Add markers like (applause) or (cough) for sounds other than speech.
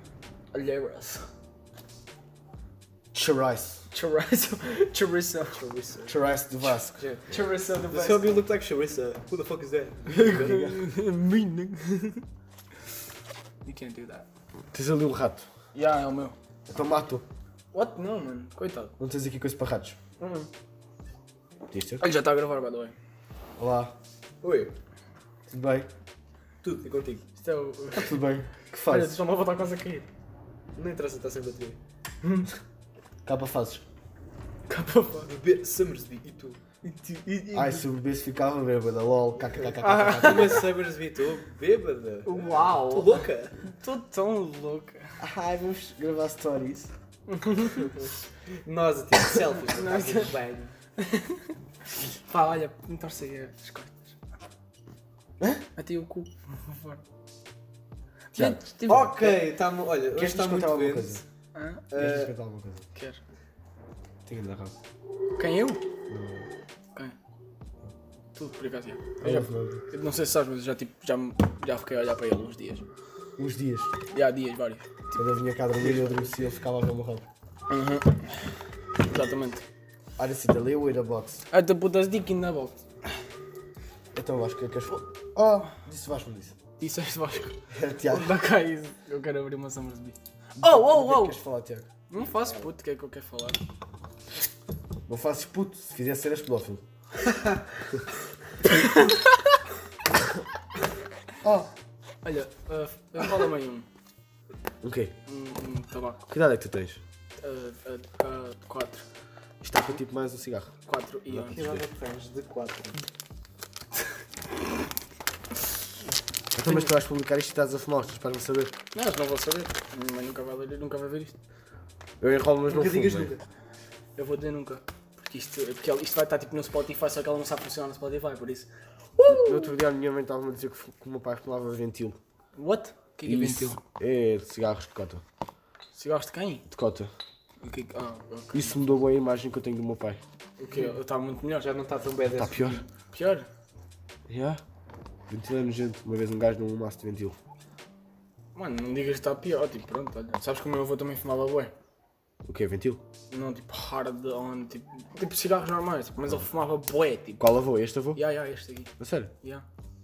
Olheiras. Chorice. Chorizo. Chorizo. Chorizo. Chorice do Vasco. É. Chorizo do This helmet best. looks like chorizo. Who the fuck is that? tá Meaning. You can't do that. (laughs) Tens ali o rato. Yeah, é o meu. Então mato. What? Não, mano. Coitado. Não tens aqui coisa para ratos. Hum. Podias ter? Ele já está a gravar, by the way. Olá. Oi, Tudo bem? tudo, é contigo. Isto é o... Está tudo bem? Que Olha, fazes? deixa uma volta quase a cair. Não interessa estar sem bateria. Capa fazes? Capa fora. Beber Summersby e tu. E tu- e- e- Ai, se o bebê se ficava bêbada, lol, kkkk. Como é Summersby? Estou bêbada. Estou é Uau. louca. Estou tão louca. (laughs) Ai, vamos gravar stories. Nós a tirar selfies. (laughs) não Nós- está tudo bem. Pá, olha, me torce aí as costas. Hã? Até o cu, por favor. Tiago. Gente, tive- Ok, tá, mo- olha, hoje Queres está nos muito contar alguma vento. coisa? Hã? Queres nos Ah, contar alguma coisa? Quer? Eh, Tenho de dar rabo. Quem eu? Quem? Tudo por acaso, já. Eu já- eu não sei se sabes, mas eu já, tipo, já, me- já fiquei a olhar para ele uns dias. Uns dias. Já há dias, vários. Quando eu vinha cá dormir, eu adormeci e ele ficava a ver o meu rabo. Uhum. Exatamente. Olha assim, dali eu ir a box. Ah, tu putas dick in the box. Então acho que eu queres. Oh, disse Vasco, não disse. (laughs) Disseste (laughs) Vasco. Era Tiago. Dá é cá isso. Eu quero abrir uma Summersby. Oh, O que oh, é que oh! queres falar, Tiago? Não faço puto, o que é que eu quero falar? Não fazes puto, se fizer cenas pedófilo. (laughs) oh. Olha, uh, fala-me aí um, O quê? um, um tabaco. Que idade é que tu tens? Isto Uh, uh, uh, quatro. está com tipo mais um cigarro. 4 e Não. 11. Eu dava trans de Um 4. Então, mas tu vais publicar isto e estás a fumar, os teus pais vão saber. Não, eles não vão saber. A Minha mãe nunca vai ler, nunca vai ver isto. Eu enrolo, mas não Nunca fumo. digas né? nunca. Eu vou dizer nunca. Porque isto, porque ela- isto vai estar tipo no Spotify, só que ela não sabe funcionar no Spotify, por isso. No outro dia a minha mãe estava-me a dizer que, fu- que o meu pai fumava ventil. What? O que é que é ventil? É, de cigarros de cota. Cigarros de quem? De cota. O que é que- Ah, ok. Isso mudou bem a imagem que eu tenho do meu pai. O que? Eu estava muito melhor. Já Já não... não está tão bad Está pior? Pior? Já? Ventil é nojento. Uma vez um gajo num maço de ventil. Mano, não digas que está pior. Tipo, pronto, olha. Sabes que o meu avô também fumava bué. O que é ventil? Não tipo hard on, tipo, tipo cigarros normais, tipo, mas ele fumava bué, tipo. Qual avô? Este avô? Ya, yeah, ya, yeah, este aqui. A sério? Ya.